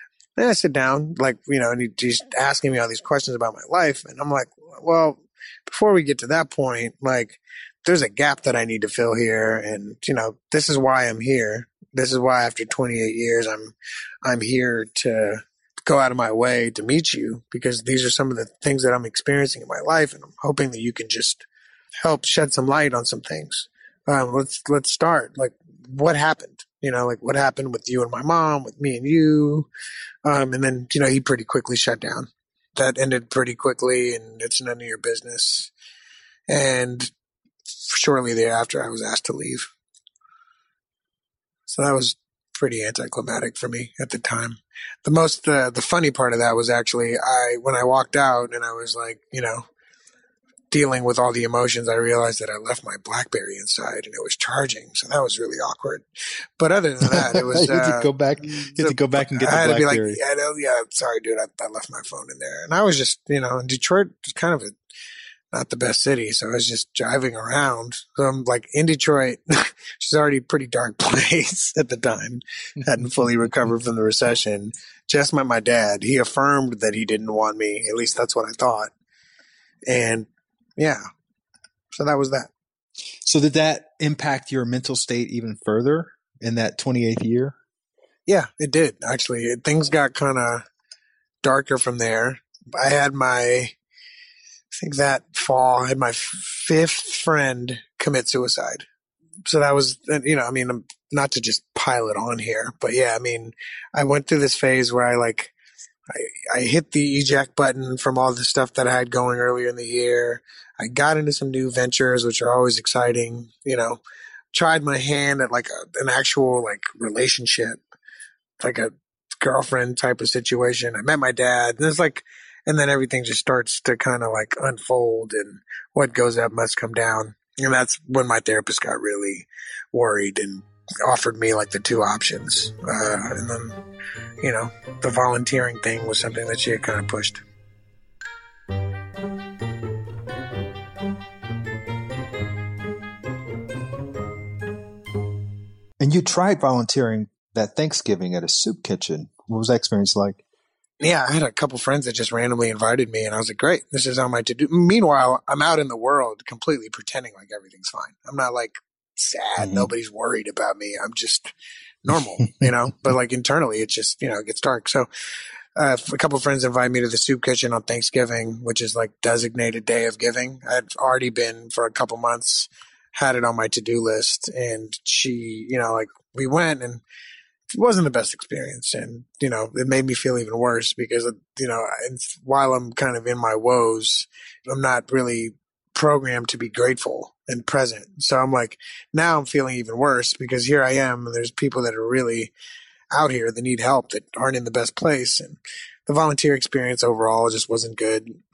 Then I sit down, like, you know, and he, he's asking me all these questions about my life. And I'm like, well, before we get to that point, like, there's a gap that I need to fill here. And, you know, this is why I'm here. This is why after 28 years, I'm, I'm here to go out of my way to meet you because these are some of the things that I'm experiencing in my life. And I'm hoping that you can just help shed some light on some things. Um, let's, let's start. Like, what happened? You know, like what happened with you and my mom, with me and you. Um, and then, you know, he pretty quickly shut down. That ended pretty quickly and it's none of your business. And shortly thereafter, I was asked to leave. So that was pretty anticlimactic for me at the time. The most, uh, the funny part of that was actually I, when I walked out and I was like, you know, dealing with all the emotions, I realized that I left my BlackBerry inside and it was charging. So that was really awkward. But other than that, it was. you had to uh, go back. You had to go back and get the I had BlackBerry. to be like, yeah, no, yeah, sorry, dude, I, I left my phone in there, and I was just, you know, in Detroit kind of a not the best city. So I was just driving around. So I'm like in Detroit, which is already a pretty dark place at the time, hadn't fully recovered from the recession. Just met my dad. He affirmed that he didn't want me. At least that's what I thought. And yeah, so that was that. So did that impact your mental state even further in that 28th year? Yeah, it did actually. It, things got kind of darker from there. I had my I think that fall, I had my fifth friend commit suicide. So that was, you know, I mean, not to just pile it on here, but yeah, I mean, I went through this phase where I like, I, I hit the eject button from all the stuff that I had going earlier in the year. I got into some new ventures, which are always exciting, you know, tried my hand at like a, an actual like relationship, like a girlfriend type of situation. I met my dad and it's like, and then everything just starts to kind of like unfold and what goes up must come down and that's when my therapist got really worried and offered me like the two options uh, and then you know the volunteering thing was something that she had kind of pushed and you tried volunteering that thanksgiving at a soup kitchen what was that experience like yeah, I had a couple friends that just randomly invited me, and I was like, "Great, this is on my to do." Meanwhile, I'm out in the world, completely pretending like everything's fine. I'm not like sad. Mm-hmm. Nobody's worried about me. I'm just normal, you know. But like internally, it just you know it gets dark. So uh, a couple of friends invited me to the soup kitchen on Thanksgiving, which is like designated day of giving. I'd already been for a couple months, had it on my to do list, and she, you know, like we went and it wasn't the best experience. And, you know, it made me feel even worse because, you know, while I'm kind of in my woes, I'm not really programmed to be grateful and present. So I'm like, now I'm feeling even worse because here I am and there's people that are really out here that need help that aren't in the best place. And the volunteer experience overall just wasn't good.